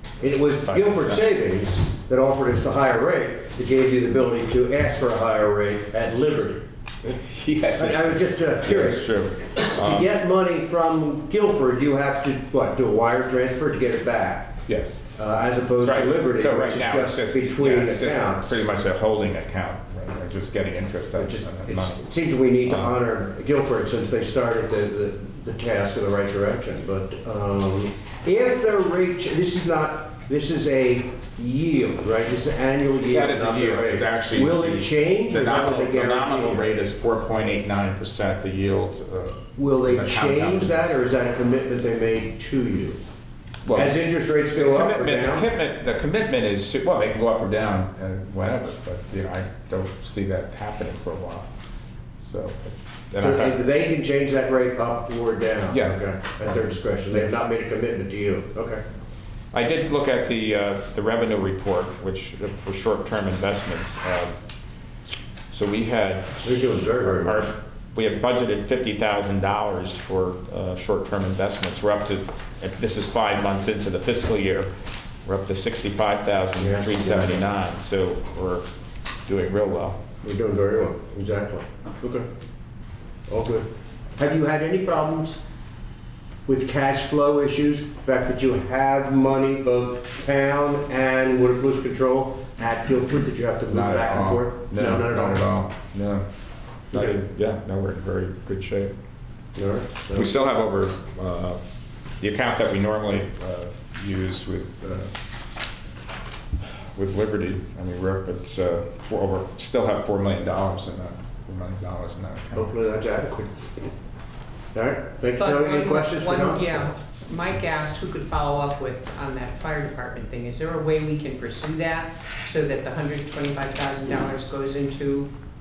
And It was Five Guilford percent. Savings that offered us the higher rate that gave you the ability to ask for a higher rate at Liberty. yes, I I it- was just uh, yeah, it's curious. true. To Um, get money from Guilford, you have to, what, do a wire transfer to get it back? Yes. uh, as opposed to Right. Liberty, So which right is now, it's just just, yeah, between it's just accounts. pretty much a holding account, right, They're just getting interest on It just- on that money. Um, it's- it seems we need to honor Guilford since they started the, the, the task in the right direction, but, um, if the rate, ch- this is not, this is a yield, right? This is an annual yield. That is not a the yield, rate. it's actually. Will the- it change or The is that what nominal, they the nominal guarantee? rate is four point eight nine percent, the yield. uh, Will is they a compound change that interest. or is that a commitment they made to you? Well, As interest rates The go up or commitment, the down? commitment, the commitment is, to- well, they can go up or down, uh, whenever, but, you know, I don't see that happening for a while, so. then I So thought- They they can change that rate up or down? Yeah. Okay, at their discretion. They have not made a commitment to you, okay. I did look at the, uh, the revenue report, which, uh, for short-term investments, um, so we had They're doing very, very well. Our, we have budgeted fifty thousand dollars for uh, short-term investments. We're up to, if this is five months into the fiscal year, we're up to sixty-five thousand three seventy-nine, so we're doing real well. We're doing very well, exactly. Okay. All good. Have you had any problems with cash flow issues? The fact that you have money, both town and water pollution control at Guilford, that you have to move Not at back and all. forth? No, not at all. No. Not Okay. even- Yeah, no, we're in very good shape. All right. We still have over, uh, the account that we normally uh, use with, uh, with Liberty, I mean, we're up at, uh, four- over, still have $4 million in that, $4 million in that account. Hopefully that's adequate. All right, thank you. But Any one- questions for one- Don? Yeah, Mike asked who could follow up with, on that fire department thing. Is there a way we can pursue that so that the hundred and twenty-five thousand dollars goes into